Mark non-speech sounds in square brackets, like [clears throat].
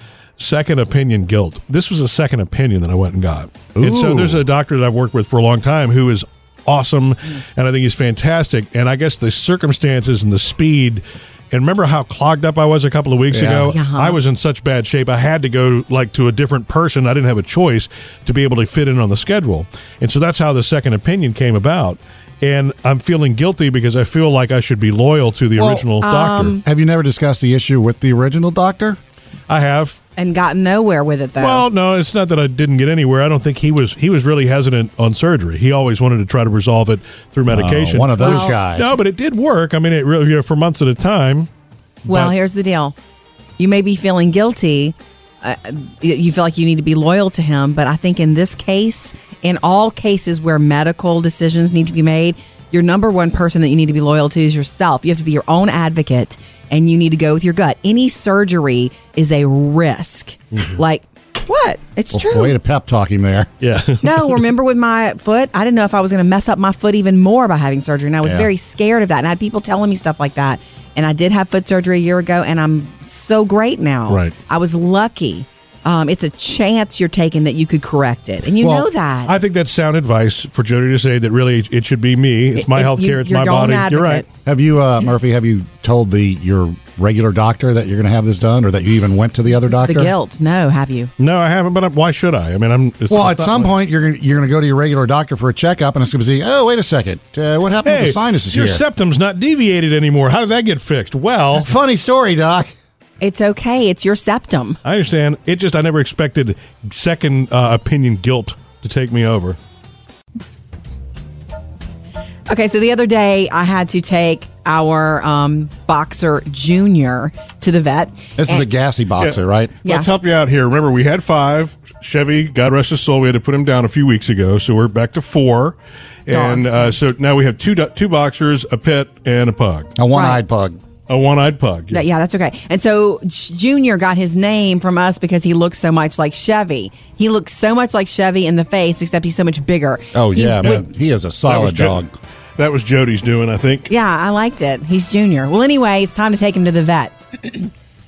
[laughs] second opinion guilt. This was a second opinion that I went and got. And so Ooh. there's a doctor that I've worked with for a long time who is awesome, and I think he's fantastic. And I guess the circumstances and the speed. And remember how clogged up I was a couple of weeks Yeah. ago? Yeah. I was in such bad shape. I had to go like to a different person. I didn't have a choice to be able to fit in on the schedule. And so that's how the second opinion came about. And I'm feeling guilty because I feel like I should be loyal to the Well, original doctor. um, have you never discussed the issue with the original doctor? I have and got nowhere with it though. Well, no, it's not that I didn't get anywhere. I don't think he was. He was really hesitant on surgery. He always wanted to try to resolve it through medication. Oh, one of those Well- guys. no, but it did work. I mean, it really you know, for months at a time. Well, But- here's the deal. You may be feeling guilty. Uh, y- you feel like you need to be loyal to him, but I think in this case, in all cases where medical decisions need to be made, your number one person that you need to be loyal to is yourself. You have to be your own advocate and you need to go with your gut. Any surgery is a risk. Mm-hmm. Like, what? It's true. Way to pep talk him there. [laughs] Yeah, No, remember with my foot, I didn't know if I was going to mess up my foot even more by having surgery. And I was Yeah. very scared of that. And I had people telling me stuff like that. And I did have foot surgery a year ago, and I'm so great now. Right. I was lucky. um, it's a chance you're taking that you could correct it, and you Well, know that. I think that's sound advice for Jody to say that really it should be me. It's my It- health you- care. It's you're my your own body. You're right. advocate. Have you, uh, Murphy? Have you told the your regular doctor that you're going to have this done, or that you even went to the other It's doctor? the guilt. No, have you? No, I haven't. But I- why should I? I mean, I'm. It's Well, it's at not some like- point you're gonna, you're going to go to your regular doctor for a checkup, and it's going to be, oh, wait a second, uh, what happened with Hey, the sinuses your here? septum's not deviated anymore. How did that get fixed? Well, Funny story, doc. It's okay. It's your septum. I understand. It just I never expected second uh, opinion guilt to take me over. Okay, so the other day I had to take our um, boxer junior to the vet. This is And- a gassy boxer, right? Yeah. Let's help you out here. Remember, we had five. Chevy, God rest his soul, we had to put him down a few weeks ago, so we're back to four. And Dogs. uh, so now we have two do- two boxers, a pit, and a pug, A one-eyed pug. a one eyed pug. That- yeah, that's okay. And so J- Junior got his name from us because he looks so much like Chevy. He looks so much like Chevy in the face, except he's so much bigger. Oh He yeah, would- man, he is That a was solid Jo- dog. That was Jody's doing, I think. Yeah, I liked it. He's Junior. Well, anyway, it's time to take him to the vet. [clears throat]